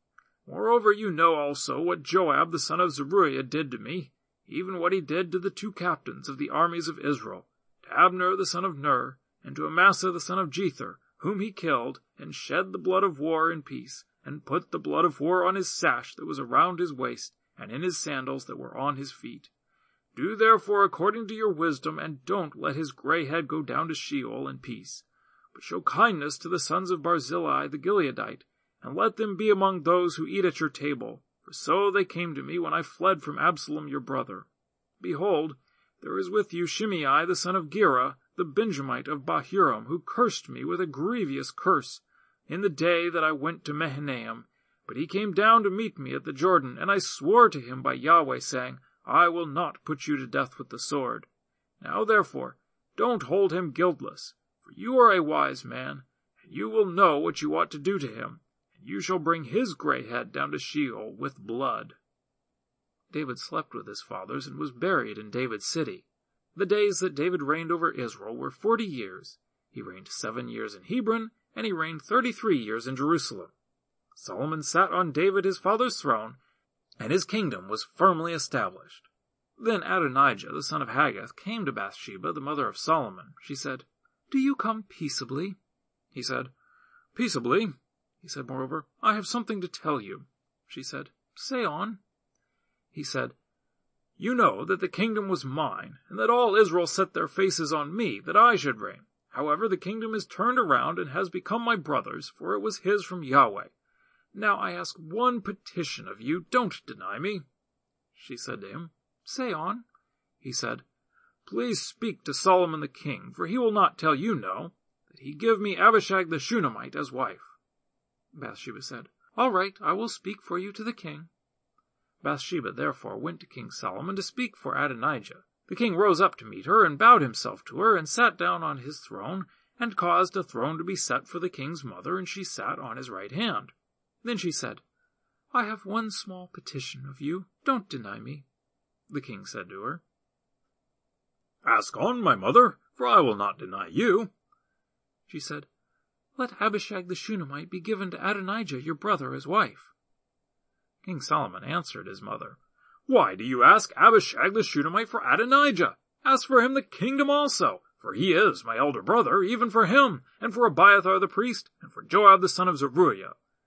Moreover, you know also what Joab the son of Zeruiah did to me, even what he did to the two captains of the armies of Israel, to Abner the son of Ner, and to Amasa the son of Jether, whom he killed, and shed the blood of war in peace, and put the blood of war on his sash that was around his waist, and in his sandals that were on his feet. Do therefore according to your wisdom, and don't let his gray head go down to Sheol in peace but show kindness to the sons of Barzillai the Gileadite, and let them be among those who eat at your table, for so they came to me when I fled from Absalom your brother. Behold, there is with you Shimei the son of Gera, the Benjamite of Bahurim, who cursed me with a grievous curse in the day that I went to Mahanaim. But he came down to meet me at the Jordan, and I swore to him by Yahweh, saying, I will not put you to death with the sword. Now therefore, don't hold him guiltless, for you are a wise man, and you will know what you ought to do to him, and you shall bring his gray head down to Sheol with blood. David slept with his fathers and was buried in David's city. The days that David reigned over Israel were forty years. He reigned seven years in Hebron, and he reigned thirty-three years in Jerusalem. Solomon sat on David his father's throne, and his kingdom was firmly established. Then Adonijah, the son of Haggith, came to Bathsheba, the mother of Solomon. She said, Do you come peaceably? He said, Peaceably. He said, Moreover, I have something to tell you. She said, Say on. He said, You know that the kingdom was mine, and that all Israel set their faces on me, that I should reign. However, the kingdom is turned around and has become my brother's, for it was his from Yahweh. Now I ask one petition of you, don't deny me. She said to him, Say on. He said, Please speak to Solomon the king, for he will not tell you no, that he give me Abishag the Shunammite as wife. Bathsheba said, All right, I will speak for you to the king. Bathsheba therefore went to King Solomon to speak for Adonijah. The king rose up to meet her, and bowed himself to her, and sat down on his throne, and caused a throne to be set for the king's mother, and she sat on his right hand. Then she said, I have one small petition of you. Don't deny me. The king said to her, Ask on, my mother, for I will not deny you. She said, Let Abishag the Shunammite be given to Adonijah your brother as wife. King Solomon answered his mother, Why do you ask Abishag the Shunammite for Adonijah? Ask for him the kingdom also, for he is my elder brother, even for him, and for Abiathar the priest, and for Joab the son of Zeruiah.